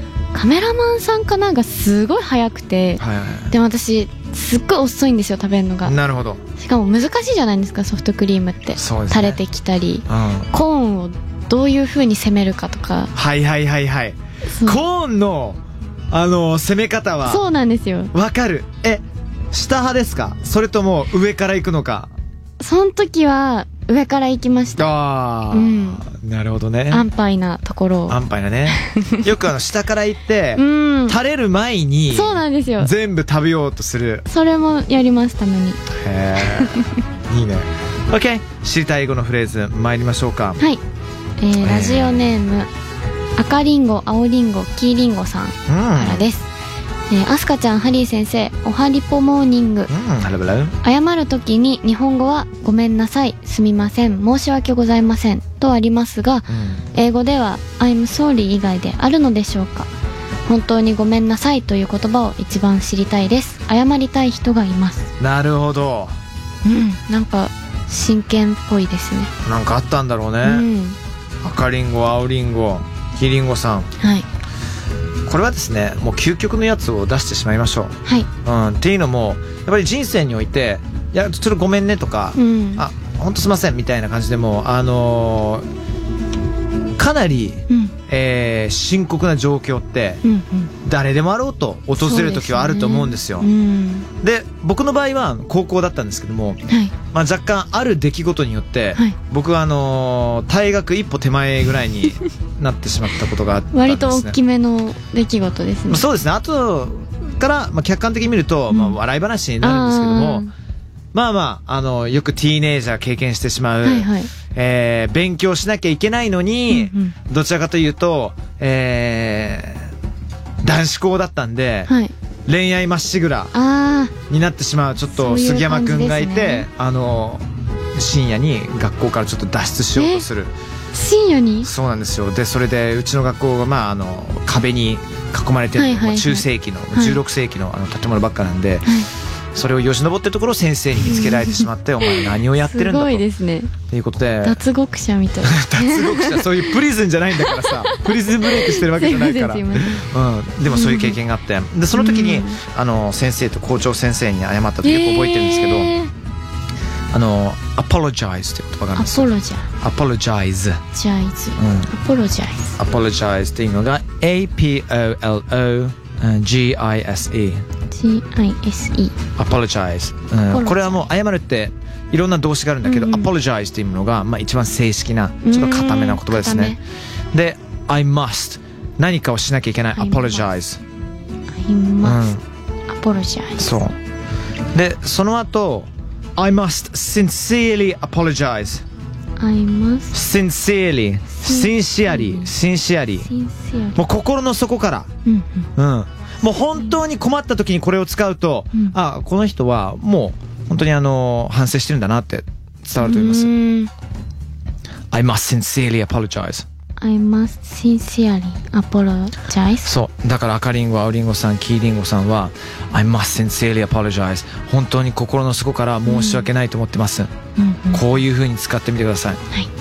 カメラマンさんかなんかすごい早くてはいはでも私すっごい遅いんですよ食べるのがいなるほど、しかも難しいじゃないですかソフトクリームって、そうですね垂れてきたりうん、はコーンをどういう風に攻めるかとかいはいはいはいそうコーンのあの攻め方はそうなんですよわかるえ下派ですかそれとも上から行くのかその時は上から行きましたああ、うんなるほどね安牌なところを安牌 だねよくあの下から行ってうん垂れる前にそうなんですよ全部食べようとするそれもやりますたまにへ えいいね OK 知りたい英語のフレーズ参りましょうかはい、えーえーラジオネーム赤りんご青りんご黄りんごさんうんからです、えー、アスカちゃんハリー先生おはりぽモーニングうんハロブラウン謝るときに日本語は「ごめんなさい」「すみません」「申し訳ございません」とありますが英語では「I'm sorry」以外であるのでしょうか本当に「ごめんなさい」という言葉を一番知りたいです謝りたい人がいますなるほどうんなんか真剣っぽいですねなんかあったんだろうね、うん赤リンゴ青リンゴ黄リンゴさんはいこれはですねもう究極のやつを出してしまいましょ、はいううん、っていうのもやっぱり人生においていやちょっとごめんねとか、うんあ本当すいませんみたいな感じでもうあのーかなり、うんえー深刻な状況ってうんうん誰でもあろうと訪れる時はあると思うんですようでん僕の場合は高校だったんですけども、はいまあ、若干ある出来事によって、はい僕はあのー退学一歩手前ぐらい になってしまったことがあったんです、ね、割と大きめの出来事ですねまあそうですねあとから、まあ、客観的に見ると、うんまあ、笑い話になるんですけども、あまあまあ、あの、よくティーネイジャー経験してしまう、ーはいはいえー勉強しなきゃいけないのに、うんどちらかというと、えー男子校だったんで、うんはい恋愛まっしぐらあになってしまう、ちょっそういとう杉山くんがい感じて、ですねあの、深夜に学校からちょっと脱出しようとする。あ深夜にそうなんですよ。で、それで、うちの学校が、まあ、あの、壁に囲まれてる、はいはいはいもう中世紀の、い16世紀のあの建物ばっかなんで、はいそれをよじ登ってるところを先生に見つけられてし まって、お前何をやってるんすだと。ごいですねっていうことで、脱獄者み たいな脱獄者、そういうプリズンじゃないんだから さ、プリズンブレイクしてるわけじゃないから。すいうませんすいまん、でもそういう経験があって、で、その時にうん、あの、先生と校長先生に謝ったせ時んよく覚えてるんですけど、えーあの、apologize っていう言葉があるんアですポよ。ロジャ apologize。ジャイズうん。アポロジャイズ apologize っていうのが APOLOGISE CISE apologize、うん、 Apologize これはもう謝るっていろんな動詞があるんだけど、うんうん apologize っていうのが、まあ、一番正式なちょっと固めな言葉ですねで I must 何かをしなきゃいけない I apologize I must apologize そうでその後 I must sincerely apologize I must sincerely sincerely sincerely sincerely もう心の底からうんうんうん、もう本当に困った時にこれを使うと、うんあこの人はもう本当にあの反省してるんだなって伝わると思います、うーん I must sincerely apologize I must sincerely apologize そうだから赤リンゴ青リンゴさん黄リンゴさんは I must sincerely apologize 本当に心の底から申し訳ないと思ってます、うんうんこういう風に使ってみてください